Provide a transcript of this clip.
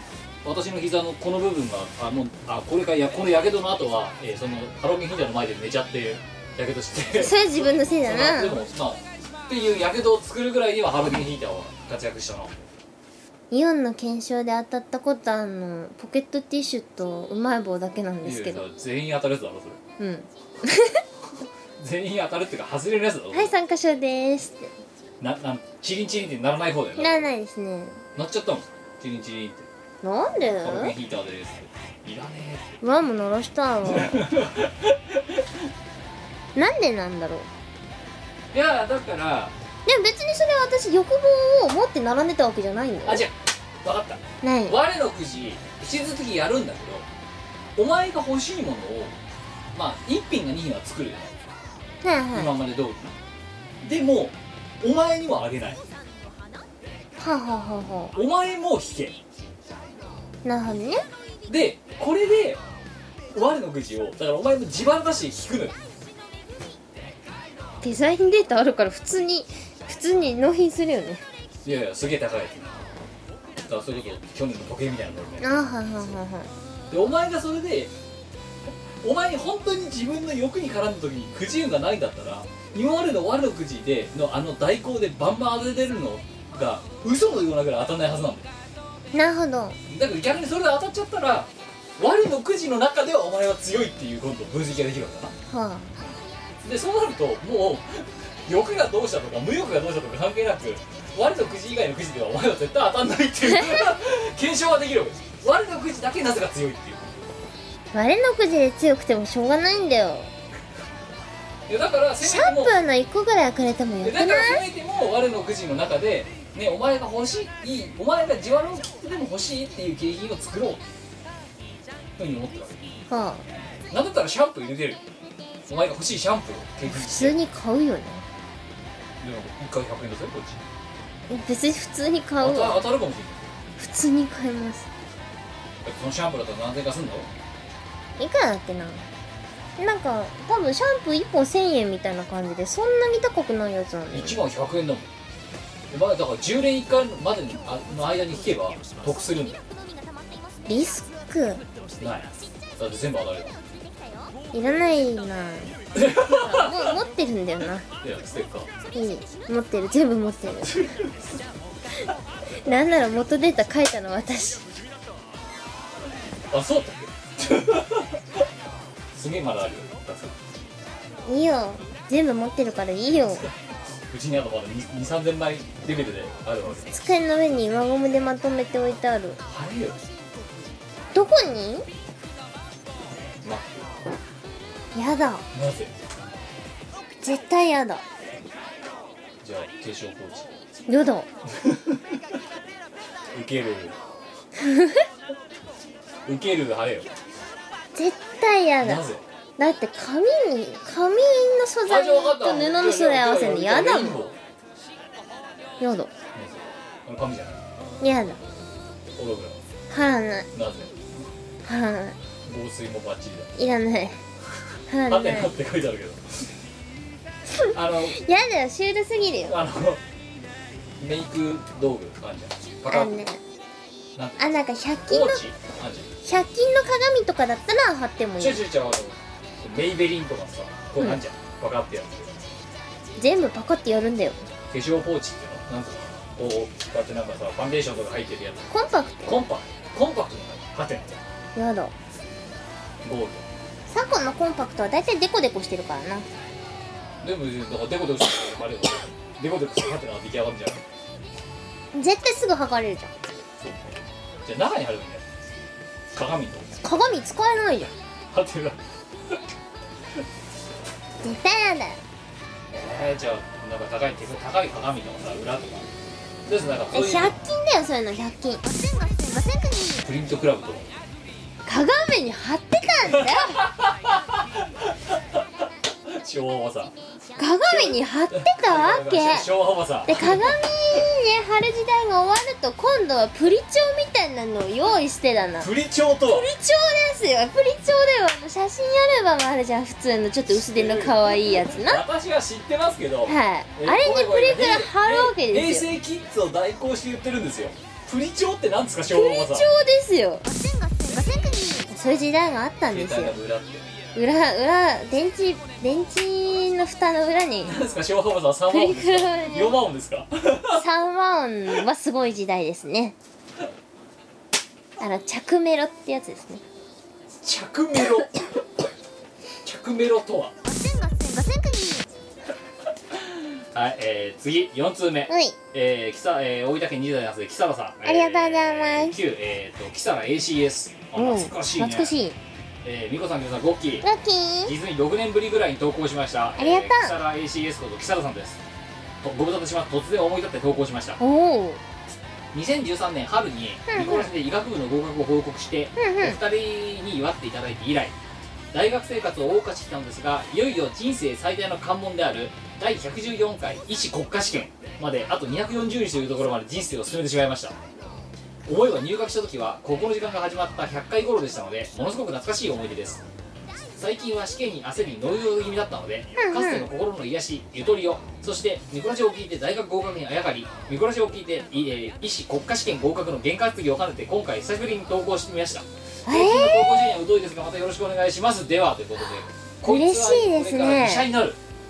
私の膝のこの部分があもうあこれかいやこのやけどの後は、えーそのハロゲンヒーターの前で寝ちゃってやけどしてそれは自分のせいだそのなでもまあっていうやけどを作るぐらいにはハロゲンヒーターは活躍したなイオンの検証で当たったことあのポケットティッシュとうまい棒だけなんですけいやどいや全員当たるやつだろそれうん全員当たるっていうか外れるやつだろ、はい参加賞でーすっななんチリンチリンってならない方だよてなならないですねなっちゃったもんチリンチリンってなんでハロゲンヒーターですいらねえってワンも鳴らしたわなんでなんだろういやだからでも別にそれは私欲望を持って並んでたわけじゃないんだよあじゃあ分かっないた我のくじ引き続きやるんだけどお前が欲しいものをまあ1品が2品は作るよ、はいはいは今まで通りなでもお前にはあげないあはあはあはお前も引けあなるほどねでこれで我のくじをだからお前も自腹だし引くのよデザインデータあるから普通に普通に納品するよねいやいやすげえ高いやつだからそれこそ去年の時計みたいなのにねあはあはあはでお前がそれでお前本当に自分の欲に絡んだ時に不自由がないんだったら今までの悪のくじでのあの代行でバンバン当ててるのが嘘のようなぐらい当たんないはずなんだよなるほどだから逆にそれで当たっちゃったら悪のくじの中ではお前は強いっていう今度分析ができるわけだはあなでそうなるともう欲がどうしたとか無欲がどうしたとか関係なく悪のくじ以外のくじではお前は絶対当たんないっていう 検証ができるわけです悪のくじだけなぜか強いっていう我のくじで強くてもしょうがないんだよいやだからせシめャてンもプーの1個ぐらいはくれてもよでくなだいからせめても我のくじの中で、ね、お前が欲しいいいお前が自腹を切ってでも欲しいっていう景品を作ろうというふうに思ってるわはあけなんだったらシャンプー入れてるお前が欲しいシャンプーを景品普にして通に買うよねでも1回100円だぜこっち別に普通に買当うたわ当たるかもしれない普通に買いますだってそのシャンプーだったら何千円かすんだろいくらだっけななんか多分シャンプー1本1000円みたいな感じでそんなに高くないやつなんだよ1万100円だもんお前だから10年1回までにあの間に引けば得するんだよリスクないだって全部当たるよいらないなもう持ってるんだよないやステッカーいい持ってる全部持ってる なんなら元データ書いたの私あそうだっけ すげえまだあるよだっていいよ全部持ってるからいいようちにあとまだ23000枚レベルであるわけ机の上に輪ゴムでまとめて置いてあるあれよどこにまやだなぜ絶対やだじゃあ継承工事やだ受け る受けるあれよ絶対やだなぜだって紙に紙の素あ材じゃあ分とかった布の素材合わせるのやだレインボもーんやだこの紙じゃないやだホログラ貼らないムなぜ貼らない防水もバッチリいらない貼だら「はなていな」って書いてあるけ どあのやだよシュールすぎるよあのメイク道具あんじゃんパカあッのねなんてあなんか100ポ均のーチあんじゃん100均の鏡とかだったら貼ってもいいちょいちょいちょいあのメイベリンとかさこうなんじゃん、バカってやつ全部パカってやるんだよ化粧ポーチっていうのなんつうのこうこうやってなんかさファンデーションとか入ってるやつコンパクコンパクトコンパクトなのハテナトやだゴール昨今のコンパクトは大体デコデコしてるからなドでもだからデコデコしてるあれよデコデコしてハテナが出来上がるんじゃん絶対すぐ剥がれるじゃんそうじゃあ中に貼るんだよ鏡と鏡使えないじゃんハテナ絶対やだよえー、じゃあなんか高い手高い鏡とかさ裏とかですなんかこう100いう均だよそういうの100均プリントクラブとか鏡に貼ってたんだよ昭和おばさん鏡に貼ってたわけで昭和おばさん鏡にね貼る時代が終わると今度はプリチョウみたいなのを用意してたなププリチョウとはリチョウですよプリチョウではあの写真アルバムあるじゃん普通のちょっと薄手の可愛いやつなはい私は知ってますけど、えーあれにプリクラ貼るわけですよ平成キッズを代行して言ってるんですよプリチョウってなんですか昭プ和リチョ技ウですよそういう時代があったんですよ携帯の裏って裏裏電池電池の蓋の裏になんですか昭和技は3プ万リ音ですクかラをね4万音ですか三和音はすごい時代ですねあの着メロってやつですね着メロ着メロとははい、えー、次4通目、はいえー、きさ、えー、大分県二代ので木更さんありがとうございまえすー、9えー、と木更 ACS あうん懐かしいね懐かしいえー、美子さん美子さんゴッキーラッキー実に6年ぶりぐらいに投稿しましたありがとえうー、木更 ACS こと木更さんですとご無沙汰します突然思い立って投稿しましたおお2013年春にうん見殺しで医学部の合格を報告してうんうんお二人に祝っていただいて以来大学生活を謳歌してきたのですがいよいよ人生最大の関門である第114回医師国家試験まであと240日というところまで人生を進めてしまいました思えば入学した時は高校の時間が始まった100回頃でしたのでものすごく懐かしい思い出です最近は試験に焦りノイズ気味だったのでうんうんかつての心の癒しゆとりをそして見こらしを聞いて大学合格にあやかり見こらしを聞いて、いえー医師国家試験合格の験担ぎを兼ねて今回久しぶりに投稿してみましたえ最近の投稿順位は疎いですがまたよろしくお願いしますではということでこいつは嬉しいですねこれから医者になる